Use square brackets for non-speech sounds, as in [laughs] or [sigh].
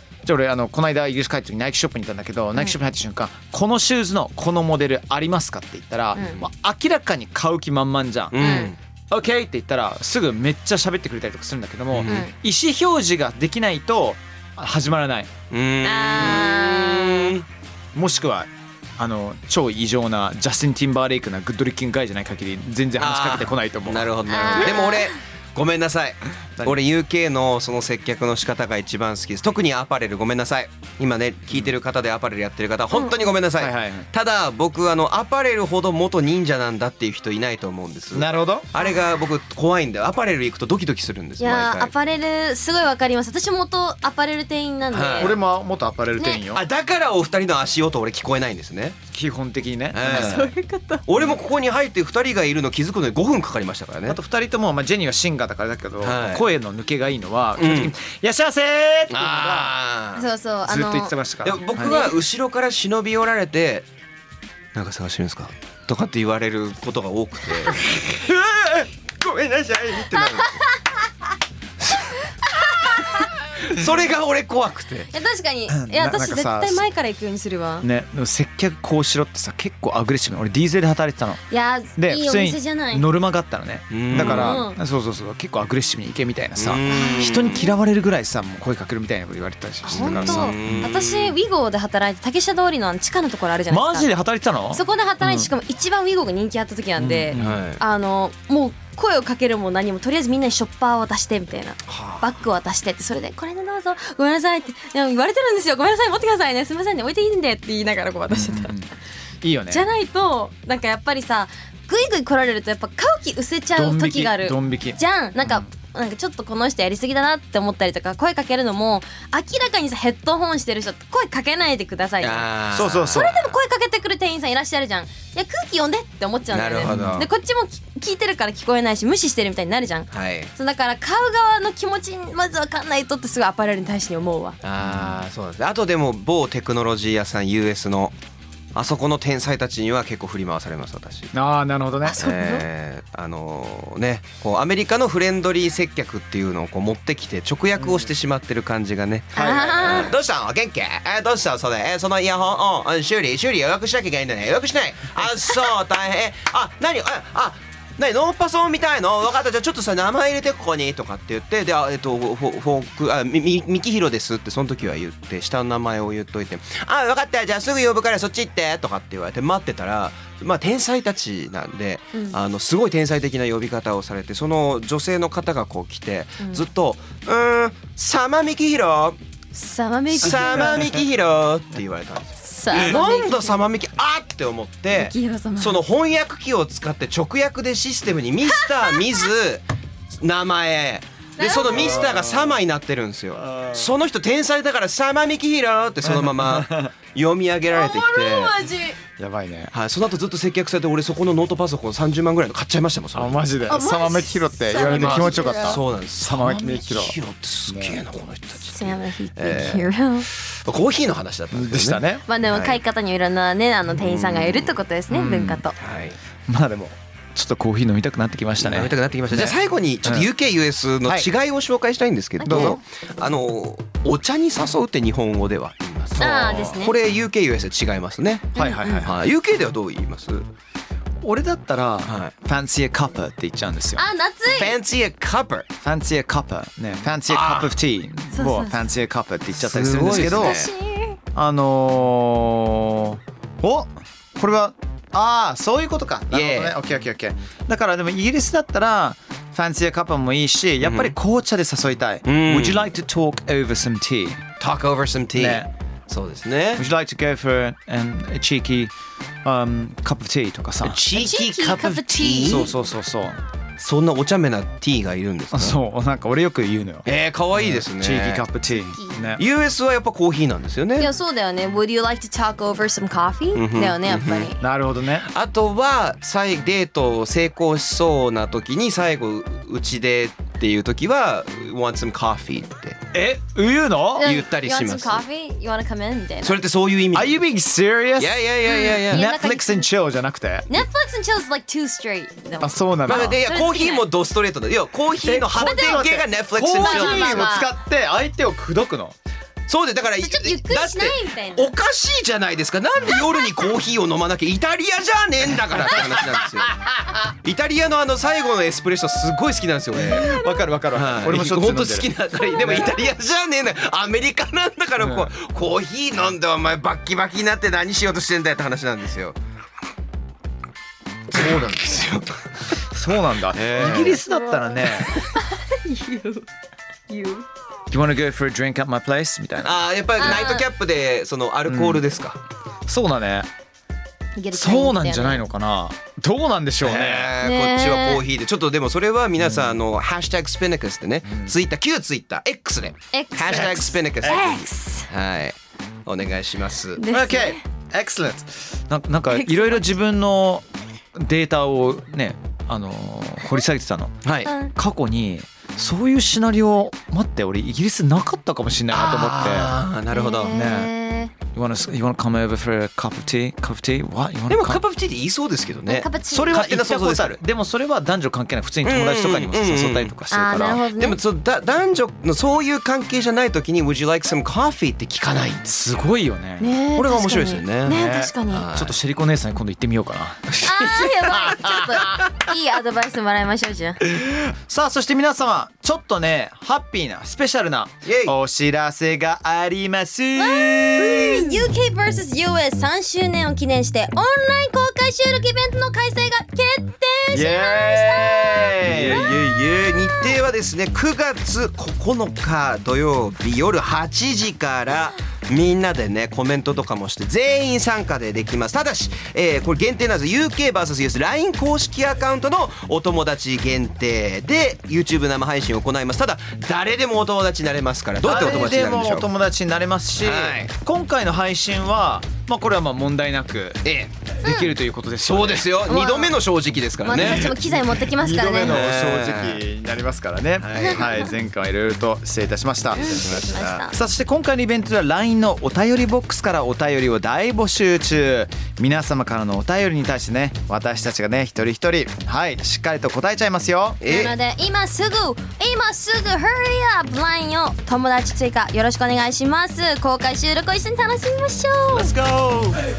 じゃあ俺あのこの間イギリス帰った時ナイキショップに行ったんだけど、ナイキショップに入った瞬間「このシューズのこのモデルありますか?」って言ったら、うんもう明らかに買う気満々じゃん。うん OK って言ったらすぐめっちゃ喋ってくれたりとかするんだけども、うん意思表示ができないと始まらない。うんあもしくはあの超異常なジャスティン・ティンバーレイクなグッドリッキングガイじゃない限り全然話しかけてこないと思うなるほどなるほあーどでも俺ごめんなさい何俺 UK のその接客の仕方が一番好きです特にアパレルごめんなさい今ね聞いてる方でアパレルやってる方本当にごめんなさい,、はいはいはいただ僕あのアパレルほど元忍者なんだっていう人いないと思うんですなるほどあれが僕怖いんだよアパレル行くとドキドキするんでいすや毎ーア回パレルすごいわかります私も元アパレル店員なんで、はい俺も元アパレル店員よ、あだからお二人の足音俺聞こえないんですね、基本的にね、ええ俺もここに入って二人がいるの気づくのに5分かかりましたからねあと2人とも、まあ、ジェニーはシンガーだからだけど、はい声の抜けがいいのはうん基本的に「いらっしゃいませ!」っていうのがあーそうそうあずっとの言ってましたかいらや僕は後ろから忍び寄られて「なんか探してるんですか?」とかって言われることが多くて [laughs] 「うわーごめんなさい」ってなるんですよそれが俺怖くていや確かにいうんやななんか私さ絶対前から行くようにするわねでも接客こうしろってさ結構アグレッシブな俺 DJ で働いてたのいやでいいお店じゃない普通にノルマがあったのねうんだからそうそうそう結構アグレッシブにいけみたいなさうん人に嫌われるぐらいさもう声かけるみたいなこと言われてたりしてたか本ら当さん私ウィゴーで働いて竹下通りのあの地下のところあるじゃないですかマジで働いてたのそこで働いてしかも一番ウィゴーが人気あった時なんで、うんはいあのもう声をかけるも何もとりあえずみんなにショッパーを渡してみたいなバッグを渡してってそれで「これでどうぞごめんなさい」っていや言われてるんですよ「ごめんなさい持ってくださいねすみませんね置いていいんで」って言いながらこう渡してた、いいよねじゃないとなんかやっぱりさグイグイ来られるとやっぱ買う気失せちゃドうン引時きがあるドン引きじゃんなんか、なんかちょっとこの人やりすぎだなって思ったりとか声かけるのも明らかにさヘッドホンしてる人って声かけないでくださいとかあーそうそうそうでも声かけてくる店員さんいらっしゃるじゃんいや空気読んでって思っちゃうんだよねなるほどでこっちもき聞いてるから聞こえないし無視してるみたいになるじゃんはいそうだから買う側の気持ちまず分かんないとってすごいアパレルに対して思うわああそうなんですあとでも某テクノロジー屋さん US のあそこの天才たちには結構振り回されます私。ああなるほどねえーあのねこうアメリカのフレンドリー接客っていうのをこう持ってきて直訳をしてしまってる感じがね、はいはいあどうしたの元気えーどうしたのそれえーそのイヤホンうんうん修理修理予約しなきゃいけないんだね予約しないあそう大変えあ何ああ何ノーパソンみたいの分かったじゃあちょっとさ名前入れてここにとかって言ってであえっとフォフォークあみみみきひろですってその時は言って下の名前を言っといてあ分かったじゃあすぐ呼ぶからそっち行ってとかって言われて待ってたらまあ天才たちなんで、あのすごい天才的な呼び方をされてその女性の方がこう来て、ずっと「うーん様みきひろーサマメイクサマミキヒロって言われたんですサよ。マメイなんだサマミキあっって思ってキヒロ様その翻訳機を使って直訳でシステムにミスターミズ名前でそのミスターがサマになってるんですよその人天才だからサマミキヒロってそのまま読み上げられてきてマジやばいねはいその後ずっと接客されて俺そこのノートパソコン30万ぐらいの買っちゃいましたもんそあれマジであマジサマメキヒロって言われて気持ちよかったそうなんですサマメキヒロサマってすげえなこの人たちサマメイクヒえロコーヒーの話だったんですけどでしたね [laughs] まあでも買い方にいろんなねあの店員さんがいるってことですねうん文化とはいまあでもちょっとコーヒー飲みたくなってきましたね飲みたくなってきました。ねじゃあ最後にちょっとうん UKUS の違いを紹介したいんですけど、はいどうぞあのお茶に誘うって日本語では言います。ああですねこれ UKUS で違いますね。はいはいはい、はい、UK ではどう言います？フ俺だったら、はいファンシーカップって言っちゃうんですよあ夏いァンシーカップ。ファンシーカップねファンシーカップティそーうそうをファンシーカップって言っちゃったりするんですけどすごいでしすあのー、おこれはああそういうことかなるほどね Yeah オッケーオッケーオッケーだからでもイギリスだったらファンシーカップもいいしやっぱり紅茶で誘いたい、ん Would you like to talk over some tea? Talk over some tea、ねそうですね Would。you like to go for an, a cheeky、um, cup of tea とかさ Cheeky cheeky cup of tea そうそうそうそうそんなお茶目なティーがいるんですあか？そうなんか俺よく言うのよえー、可愛いですね。チーキーカップティーね US はやっぱコーヒーなんですよいねや。そうだよね Would you like to talk over some coffee? だよねやっぱりなるほどねあとは再デートを成功しそうな時に最後うちでっていう時は「want some coffee」ってえ言うの言ったりします You want some coffee? You wanna come in? みたいなそれってそういう意味 Are you being serious? いやいやいやいやいや、うんいや Netflix and chill じゃなくて Netflix and chill is like too straight でもあそうなまのあ、でいやそれコーヒーもドストレートだいやコーヒーの発展系が Netflix and コーヒ chill ーを使って相手を口説くのそうでだからだちょっとゆっくりしないみたいっなておかしいじゃないですかなんで夜にコーヒーを飲まなきゃイタリアじゃねえんだからって話なんですよイタリアのあの最後のエスプレッソすごい好きなんですよねわかるわかるはい、俺もしょっちゅう飲んで本る当好きだからでもイタリアじゃねえなアメリカなんだからこう、コーヒー飲んでお前バッキバキになって何しようとしてんだよって話なんですよそうなんですよそうなんだええイギリスだったらね You wanna go for a drink at my place? みたいなああやっぱりナイトキャップでそのアルコールですか、そうだね Get a drink そうなんじゃないみのかなどうなんでしょうねえーねえこっちはコーヒーでちょっとでもそれは皆さん、あの「ハッシュタグスペネクス」でね、ツイッター旧ツイッター X で「たいな X ハッシュタグスペネクス」 X はいお願いしますです OK! Excellent! なんかなんかいろいろ自分のデータをねあのー掘り下げてたのはい、うん過去にそういうシナリオ待って俺イギリスなかったかもしれないなと思ってああなるほど、ね You wanna, you wanna come over for a cup of tea? Cup of tea? What? You wanna でも come- カップオブティーって言いそうですけどねカプチーそれは言った勝手な想こ像でとすあるでもそれは男女関係ない普通に友達とかにもうんうんうんうん誘ったりとかしてるあかーなるほらどでねもそうだ男女のそういう関係じゃない時に「Would you like some coffee?」って聞かないすごいよねねえこれが面白いですよ確ねかにねえ確かにはあいちょっとシェリコ姉さんに今度行ってみようかなーやばいちょっといいアドバイスもらいましょうじゃあ [laughs] さあそして皆様ちょっとねハッピーなスペシャルなイエイお知らせがあります UK vs US 3周年を記念してオンライン公開収録イベントの開催が決定イしいえいえいエーイえ日程はですね9月9日土曜日夜8時からみんなでねコメントとかもして全員参加でできますただし、えーこれ限定なんです UKVSUSLINE 公式アカウントのお友達限定で YouTube 生配信を行いますただ誰でもお友達になれますからどうやってお友達になるんでし誰ょうもお友達になれますし、はい今回の配信は、まあ、これはまあ問題なくでええきるということですよね、そうですよん2度目の正直ですから私たちねも機材持ってきます二から度ね目のはい正直になりますからね。はい、前回いろいろと失礼いたしました。しましたさあそして今回のイベントでは LINE のお便りボックスからお便りを大募集中。皆様からのお便りに対してね、私たちがね一人一人はいしっかりと答えちゃいますよ。えなので今すぐ今すぐ Hurry up LINE を友達追加よろしくお願いします公開収録を一緒に楽しみましょう Let's